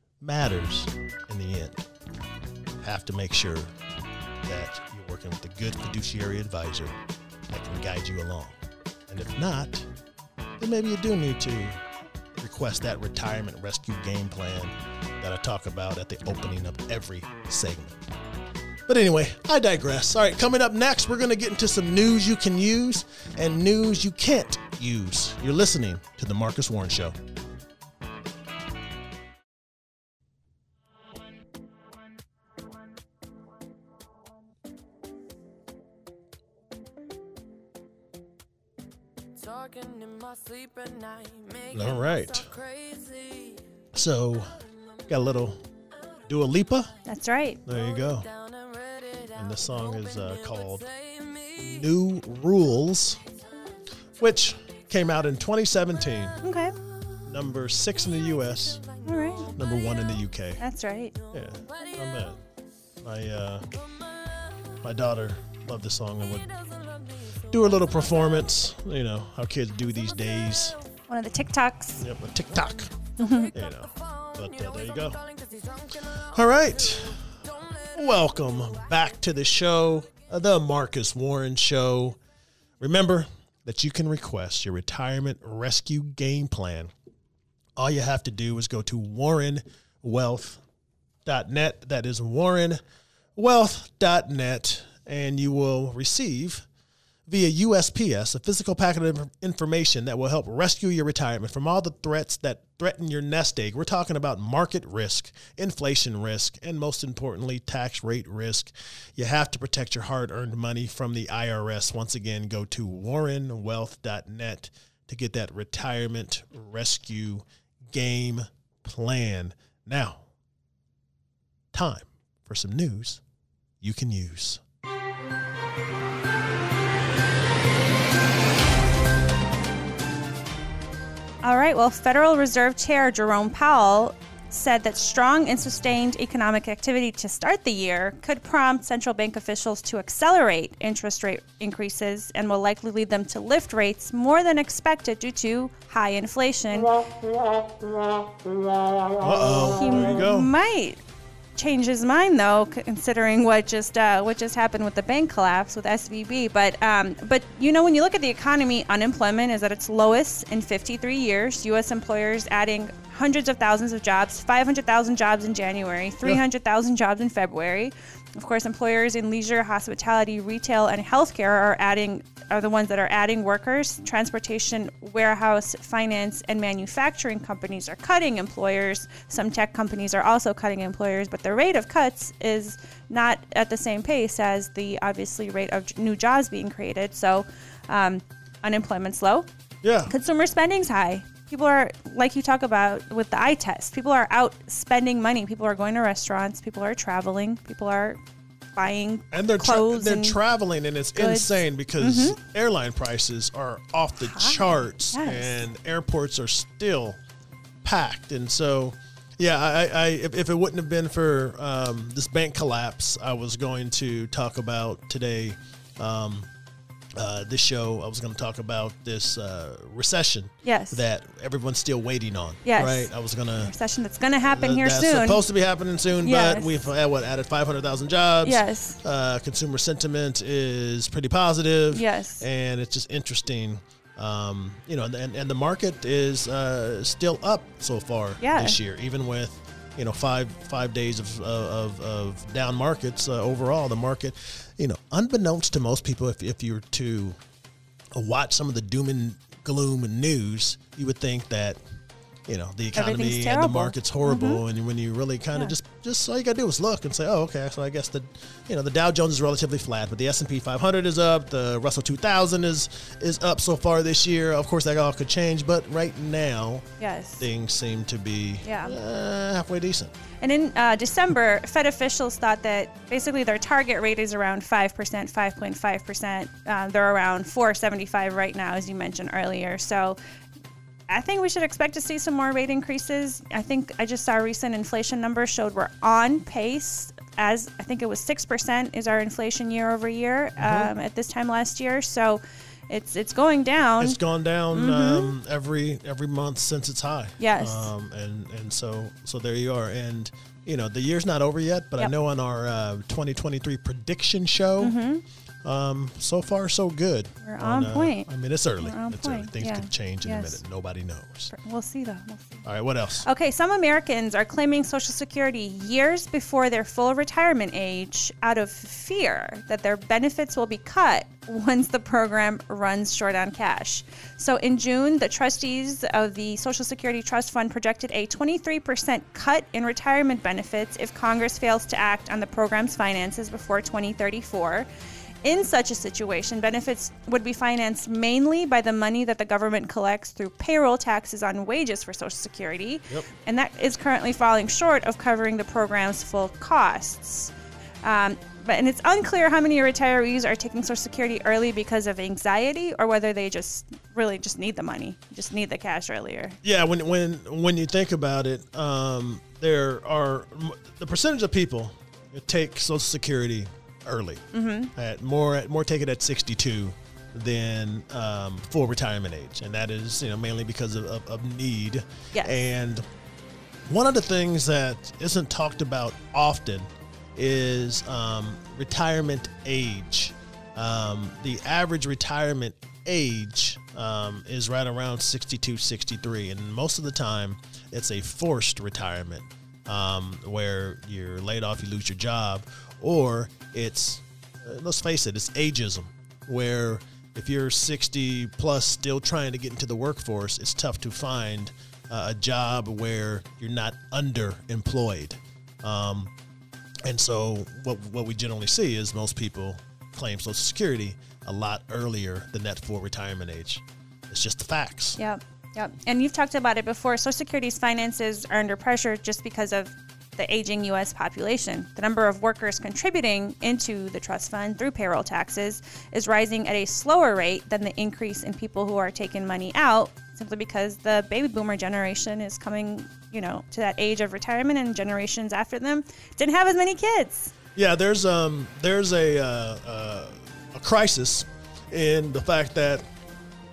matters in the end. Have to make sure that you're working with a good fiduciary advisor that can guide you along. And if not, then maybe you do need to request that retirement rescue game plan that I talk about at the opening of every segment. But anyway, I digress. All right, coming up next, we're going to get into some news you can use and news you can't use. You're listening to The Marcus Warren Show. Talking in my sleep at night, All right. So, got a little Dua Lipa. That's right. There you go. Down and read it And the song is uh, hoping it would called. New Rules, which came out in 2017. Okay. Number six in the U.S., All right. number one in the U.K. That's right. Yeah, I'm at. My uh, my daughter loved the song and would do a little performance. You know how kids do these days. One of the TikToks. Yep, a TikTok. you know, but uh, there you go. All right, welcome back to the show, uh, the Marcus Warren Show. Remember that you can request your retirement rescue game plan. All you have to do is go to warrenwealth.net. That is warrenwealth.net, and you will receive via USPS a physical packet of information that will help rescue your retirement from all the threats that threaten your nest egg. We're talking about market risk, inflation risk, and most importantly, tax rate risk. You have to protect your hard earned money from the IRS. Once again, go to warrenwealth.net to get that retirement rescue game plan. Now, time for some news you can use. All right. Well, Federal Reserve Chair Jerome Powell said that strong and sustained economic activity to start the year could prompt central bank officials to accelerate interest rate increases and will likely lead them to lift rates more than expected due to high inflation. Uh oh. He There you go. might change his mind though, considering what just uh, what just happened with the bank collapse with SVB. But um, but you know when you look at the economy, unemployment is at its lowest in 53 years. U.S. employers adding hundreds of thousands of jobs, 500,000 jobs in January, 300,000 jobs in February. Of course, employers in leisure, hospitality, retail, and healthcare are adding are the ones that are adding workers. Transportation, warehouse, finance, and manufacturing companies are cutting employers. Some tech companies are also cutting employers, but the rate of cuts is not at the same pace as the obviously rate of new jobs being created. So, um, unemployment's low, Yeah. consumer spending's high. People are like you talk about with the eye test. People are out spending money. People are going to restaurants. People are traveling. People are buying And they're tra- clothes they're and traveling, and it's goods. Mm-hmm. insane because airline prices are off the charts, Yes. and airports are still packed. And so, yeah, I, I if, if it wouldn't have been for um, this bank collapse, I was going to talk about today. Um, uh, this show, I was going to talk about this uh, recession. Yes. That everyone's still waiting on. Yes. Right. I was going to. Recession that's going to happen here That's soon. supposed to be happening soon, Yes. but we've uh, what added 500,000 jobs. Yes. Uh, consumer sentiment is pretty positive. Yes. And it's just interesting. Um, you know, and, and the market is uh, still up so far Yeah. this year, even with you know five five days of of, of down markets uh, overall. The market, you know, unbeknownst to most people, if if you were to watch some of the doom and gloom and news, you would think that you know the economy and the. Mm-hmm. market's horrible. And when you really kind of Yeah. just just all you gotta do is look and say, oh, okay. So I guess the you know the Dow Jones is relatively flat, but the S and P 500 is up. The Russell 2000 is is up so far this year. Of course, that all could change, but right now yes. things seem to be Yeah. uh, halfway decent. And in uh, December, Fed officials thought that basically their target rate is around 5%, 5.5%. Uh, they're around 475 right now, as you mentioned earlier. So I think we should expect to see some more rate increases. I think I just saw recent inflation numbers showed we're on pace. As I think it was 6% is our inflation year over year um, at this time last year. So it's it's going down. It's gone down um, every every month since it's high. Mm-hmm. Yes. Um, and and so so there you are. And you know the year's not over yet, but I know on our uh, 2023 prediction show, um, so far so good. We're on uh, point. I mean, it's early. On it's early. point, Things yeah. could change in a minute. Nobody knows. We'll see though. We'll see. All right, what else? Okay, some Americans are claiming Social Security years before their full retirement age out of fear that their benefits will be cut once the program runs short on cash. So in June, the trustees of the Social Security Trust Fund projected a 23% cut in retirement benefits if Congress fails to act on the program's finances before 2034. In such a situation, benefits would be financed mainly by the money that the government collects through payroll taxes on wages for Social Security. Yep. And that is currently falling short of covering the program's full costs. Um, but and it's unclear how many retirees are taking Social Security early because of anxiety or whether they just really just need the money, just need the cash earlier. Yeah, when when when you think about it, um, there are the percentage of people that take Social Security early. Mm-hmm. At more at more take it at 62 than um, full retirement age, and that is you know mainly because of, of, of need. Yes. And one of the things that isn't talked about often is um, retirement age. Um, the average retirement age um, is right around 62, 63. And most of the time, it's a forced retirement um, where you're laid off, you lose your job, or it's, uh, let's face it, it's ageism, where if you're 60 plus still trying to get into the workforce, it's tough to find uh, a job where you're not underemployed. Um, and so what what we generally see is most people claim Social Security a lot earlier than that full retirement age. It's just the facts. Yep, yep. And you've talked about it before. Social Security's finances are under pressure just because of the aging U.S. population. The number of workers contributing into the trust fund through payroll taxes is rising at a slower rate than the increase in people who are taking money out, simply because the baby boomer generation is coming, you know, to that age of retirement, and generations after them didn't have as many kids. Yeah, there's um there's a uh, uh, a crisis in the fact that